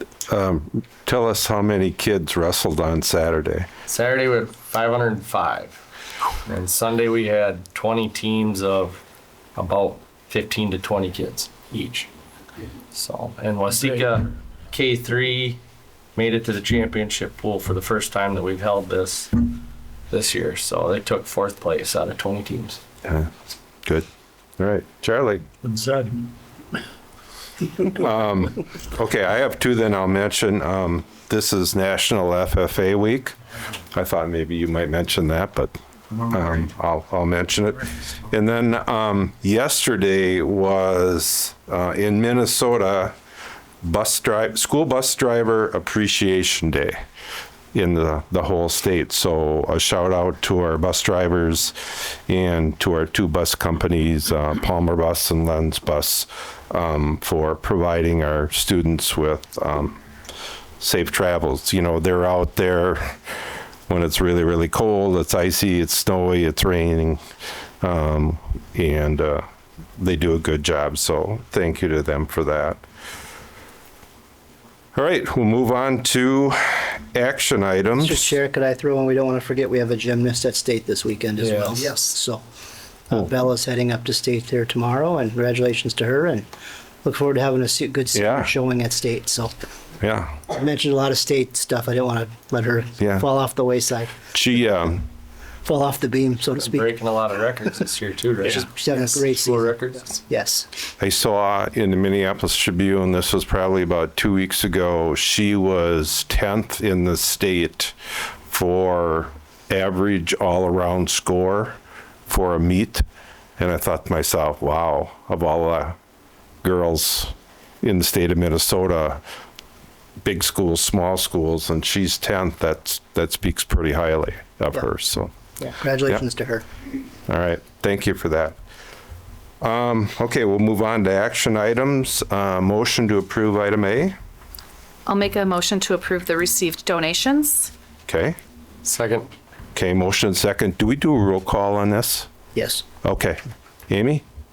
Tell us how many kids wrestled on Saturday. Saturday we had 505, and Sunday we had 20 teams of about 15 to 20 kids each. So, and Wasika K3 made it to the championship pool for the first time that we've held this this year. So they took fourth place out of 20 teams. Uh, good. All right, Charlie. and said, Okay, I have two. Then I'll mention. Um, this is National FFA Week. I thought maybe you might mention that, but um, I'll, I'll mention it. And then um, yesterday was uh, in Minnesota, bus drive school bus driver appreciation day in the, the whole state. So a shout out to our bus drivers and to our two bus companies, uh, Palmer Bus and Lens Bus, um, for providing our students with um, safe travels. You know, they're out there when it's really, really cold, it's icy, it's snowy, it's raining, um, and uh, they do a good job. So thank you to them for that. All right, we'll move on to action items. Mr. Chair, could I throw in, we don't want to forget, we have a gymnast at state this weekend as well. Yes. Yes. So uh, Bella's heading up to state there tomorrow, and congratulations to her, and look forward to having a se- good se- Yeah. showing at state. So Yeah, I mentioned a lot of state stuff. I didn't want to let her Yeah. fall off the wayside, she um, fall off the beam, so to speak. Breaking a lot of records this year too, right? She's having a great School season. records. Yes. I saw in the Minneapolis Tribune, this was probably about two weeks ago, she was 10th in the state for average all around score for a meet. And I thought to myself, wow, of all the girls in the state of Minnesota, big schools, small schools, and she's 10th, that's, that speaks pretty highly of Yeah. her. So, Yeah. Congratulations to her. all right, thank you for that. Um, Okay, we'll move on to action items. Uh, Motion to approve item A. I'll make a motion to approve the received donations. Okay, Second. okay, motion and second. Do we do a roll call on this? Yes. Okay, Amy?